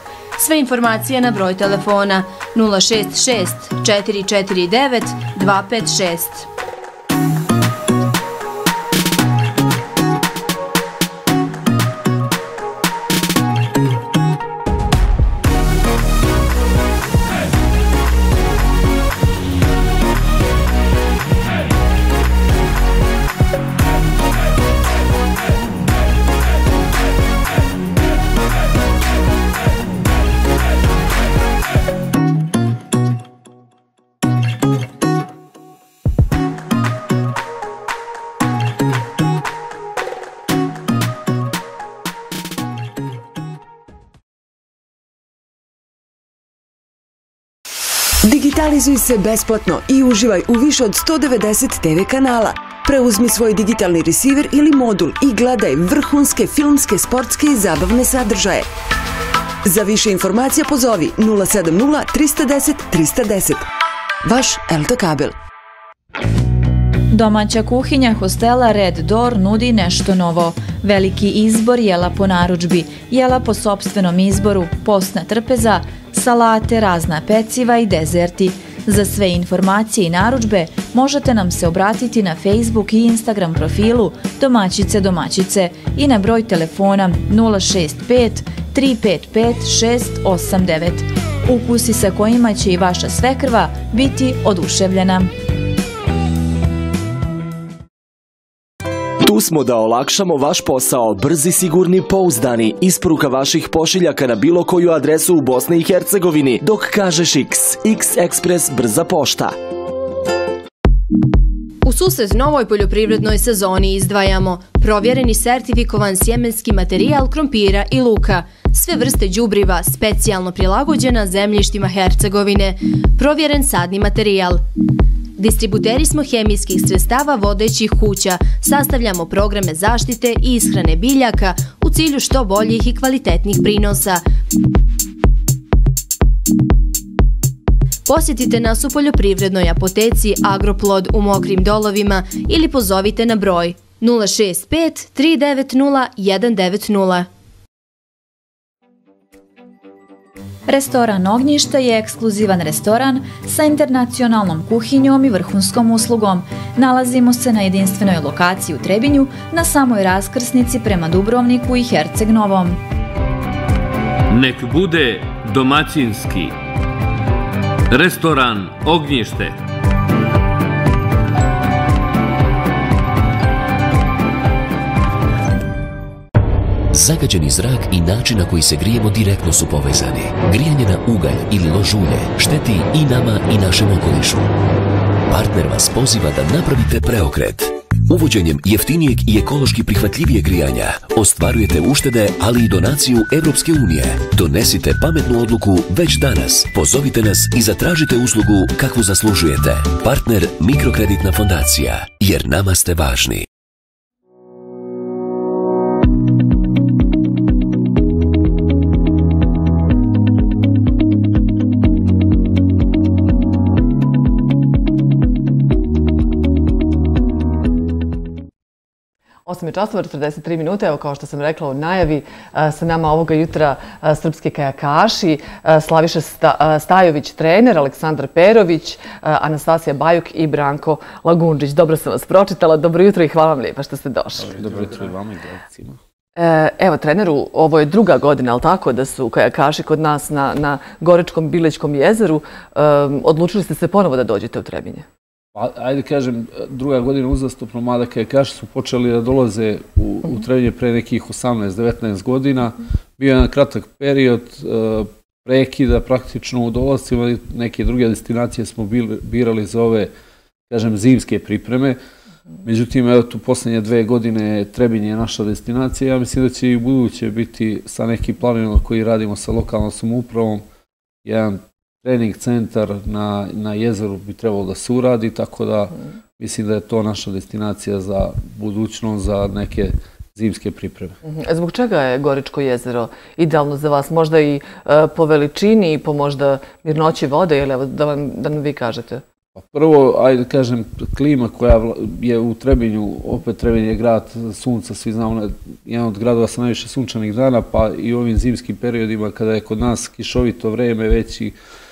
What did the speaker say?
Sve informacije na broj telefona 066 449 256. Digitalizuj se besplatno i uživaj u više od 190 TV kanala. Preuzmi svoj digitalni receiver ili modul i gledaj vrhunske filmske, sportske i zabavne sadržaje. Za više informacija pozovi 070 310 310. Vaš Elta Kabel. Domaća kuhinja hostela Red Door nudi nešto novo. Veliki izbor jela po naručbi, jela po sobstvenom izboru, postna trpeza, salate, razna peciva i dezerti. Za sve informacije i naručbe možete nam se obratiti na Facebook i Instagram profilu Domaćice Domaćice i na broj telefona 065 355 689. Ukusi sa kojima će i vaša svekrva biti oduševljena. Tu smo da olakšamo vaš posao, brzi, sigurni, pouzdani. Isporuka vaših pošiljaka na bilo koju adresu u Bosni i Hercegovini. Dok kažeš X, X Express brza pošta. U susret novoj poljoprivrednoj sezoni izdvajamo provjereni sertifikovan sjemenski materijal krompira i luka, sve vrste đubriva specijalno prilagođena zemljištima Hercegovine, provjeren sadni materijal, Distributeri smo hemijskih sredstava vodećih kuća, sastavljamo programe zaštite i ishrane biljaka u cilju što boljih i kvalitetnih prinosa. Posjetite nas u poljoprivrednoj apoteci Agroplod u Mokrim dolovima ili pozovite na broj 065 390 190. Restoran Ognjište je ekskluzivan restoran sa internacionalnom kuhinjom i vrhunskom uslugom. Nalazimo se na jedinstvenoj lokaciji u Trebinju, na samoj raskrsnici prema Dubrovniku i Herceg Novom. Nek bude domaćinski. Restoran Ognjište. Zagađeni zrak i način na koji se grijemo direktno su povezani. Grijanje na ugalj ili lož ulje šteti i nama i našem okolišu. Partner vas poziva da napravite preokret. Uvođenjem jeftinijeg i ekološki prihvatljivije grijanja ostvarujete uštede, ali i donaciju Evropske unije. Donesite pametnu odluku već danas. Pozovite nas i zatražite uslugu kakvu zaslužujete. Partner Mikrokreditna fondacija. Jer nama ste važni. 8 časova, 43 minute, evo kao što sam rekla u najavi, sa nama ovoga jutra srpski kajakaši, Slaviša Stajović, trener, Aleksandar Perović, Anastasija Bajuk i Branko Lagunđić. Dobro sam vas pročitala, dobro jutro i hvala vam lijepa što ste došli. Dobro jutro i vama i gledacima. E, evo, treneru, ovo je druga godina, ali tako, da su kajakaši kod nas na Gorečkom Bilećkom jezeru. Odlučili ste se ponovo da dođete u Trebinje? Ajde kažem, druga godina uzastopno mada kaj kaši su počeli da dolaze u, u Trebinje pre nekih 18-19 godina. Bio je jedan kratak period uh, prekida praktično u dolazcima, neke druge destinacije smo bili, birali za ove, kažem, zimske pripreme. Međutim, evo tu posljednje dve godine Trebinje je naša destinacija. Ja mislim da će i u buduće biti sa nekim planovima koji radimo sa lokalnom samoupravom jedan trening centar na, na jezeru bi trebalo da se uradi, tako da mislim da je to naša destinacija za budućnost, za neke zimske pripreme. Mhm. Zbog čega je Goričko jezero idealno za vas? Možda i e, po veličini i po možda mirnoći vode, ili da, vam, da nam vi kažete? Pa prvo, ajde kažem, klima koja je u Trebinju, opet Trebinj je grad sunca, svi znamo, jedan od gradova sa najviše sunčanih dana, pa i u ovim zimskim periodima kada je kod nas kišovito vreme, već i